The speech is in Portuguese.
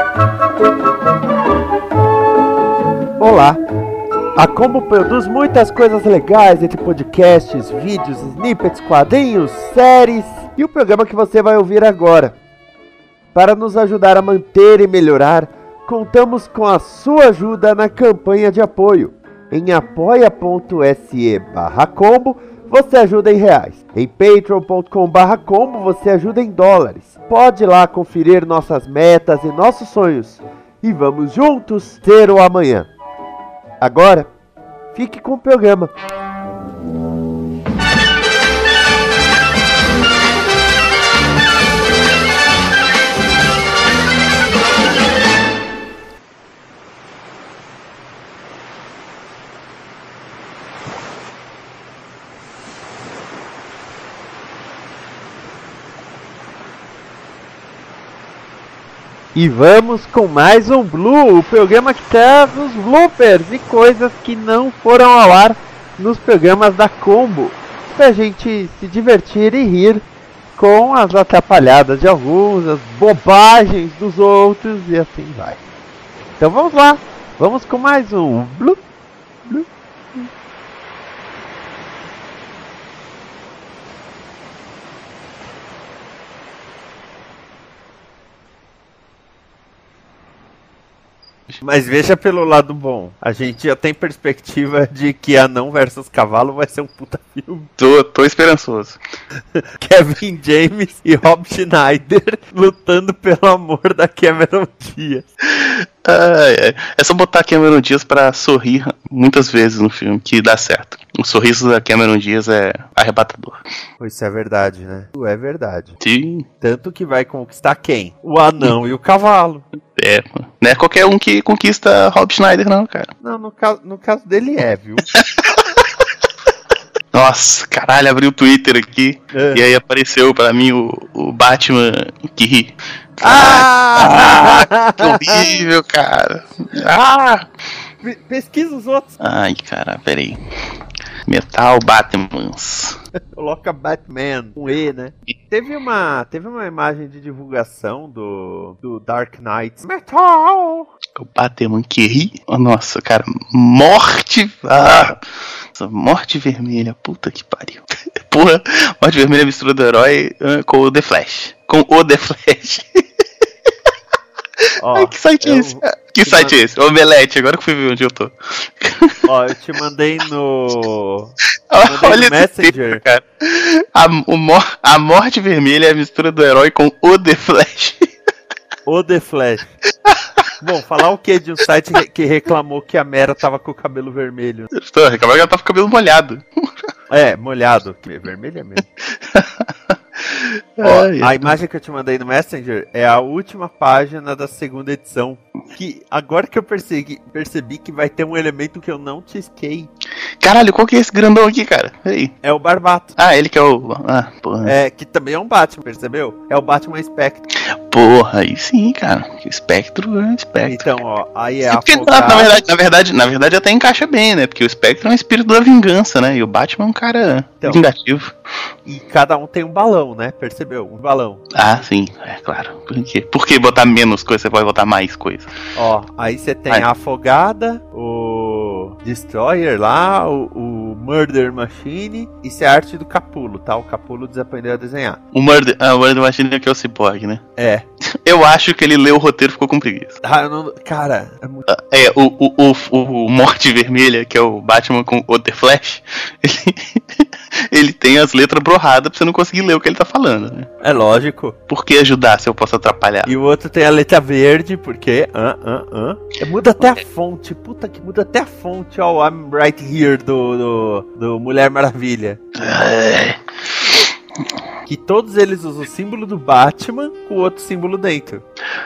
Olá! A Combo produz muitas coisas legais, entre podcasts, vídeos, snippets, quadrinhos, séries e o programa que você vai ouvir agora. Para nos ajudar a manter e melhorar, contamos com a sua ajuda na campanha de apoio. Em apoia.se barra combo, você ajuda em reais. Em patreon.com barra combo, você ajuda em dólares. Pode lá conferir nossas metas e nossos sonhos. E vamos juntos ter o amanhã. Agora, fique com o programa. E vamos com mais um Blue, o programa que traz os bloopers e coisas que não foram ao ar nos programas da Combo, pra gente se divertir e rir com as atrapalhadas de alguns, as bobagens dos outros e assim vai. Então vamos lá, vamos com mais um Blue. Blue. Mas veja pelo lado bom. A gente já tem perspectiva de que Anão versus Cavalo vai ser um puta filme. Tô, tô esperançoso. Kevin James e Rob Schneider lutando pelo amor da Cameron Diaz. Ai, ai. É só botar a Cameron Diaz pra sorrir muitas vezes no filme, que dá certo. O sorriso da Cameron Diaz é arrebatador. Isso é verdade, né? Isso é verdade. Sim, Tanto que vai conquistar quem? O Anão e o Cavalo. é. Não é qualquer um que conquista Rob Schneider, não, cara. Não, no caso, no caso dele é, viu? Nossa, caralho, abri o Twitter aqui É. e aí apareceu pra mim o, o Batman que ri. Ah! Que horrível, cara. Ah! Pe- Pesquisa os outros. Ai, cara, peraí. Metal Batmans. Coloca Batman com E, né? Teve uma, teve uma imagem de divulgação do, do Dark Knight. Metal! O Batman que ri. Oh, Nossa, cara, morte. Ah, Essa morte vermelha, puta que pariu. Porra, morte vermelha é a mistura do herói ah, com o The Flash. Com o The Flash. Ó, Ai, que site é eu- esse? Que É te site é esse? Omelete, agora que eu fui ver onde eu tô. Ó, eu te mandei no. Mandei Olha no esse Messenger. texto, cara. A, o mor- a morte vermelha é a mistura do herói com o The Flash. O The Flash. Bom, falar o que de um site re- que reclamou que a Mera tava com o cabelo vermelho? Tô, acabou que ela tá com o cabelo molhado. É, molhado. Que é Vermelho é mesmo. Ó, Ai, a imagem que eu te mandei no Messenger é a última página da segunda edição. Que agora que eu persegui- percebi que vai ter um elemento que eu não tisquei. Caralho, qual que é esse grandão aqui, cara? Peraí. É o Barbato. Ah, ele que é o. Ah, porra. É, que também é um Batman, percebeu? É o Batman Spectre. Porra, aí sim, cara. Espectro é espectro. Então, ó, aí é É a porque, na, na Fogata. verdade, na, verdade, na verdade, até encaixa bem, né? Porque o Espectro é um espírito da vingança, né? E o Batman é um cara Então. vingativo. E cada um tem um balão, né? Percebeu? Um balão. Ah, sim, é claro. Por quê? Por que botar menos coisa? Você pode botar mais coisa. Ó, aí você tem Aí. a Afogada, o Destroyer lá, o, o Murder Machine. Isso é a arte do Capulo, tá? O Capulo desaprendeu a desenhar. O Murder, ah, o Murder Machine é que é o Cyborg, né? É. Eu acho que ele leu o roteiro e ficou com preguiça. Ah, eu não- Cara, é muito... Ah, É, o, o, o, o Morte Vermelha, que é o Batman com o The Flash, ele, ele tem as letras borradas pra você não conseguir ler o que ele tá falando, né? é lógico. Por que ajudar se eu posso atrapalhar? E o outro tem a letra verde, porque. hã, hã, hã. É, Muda até a fonte, puta que muda até a fonte, ó, o I'm Right Here do, do, do Mulher Maravilha. Ah, Que todos eles usam o símbolo do Batman com o outro símbolo dentro.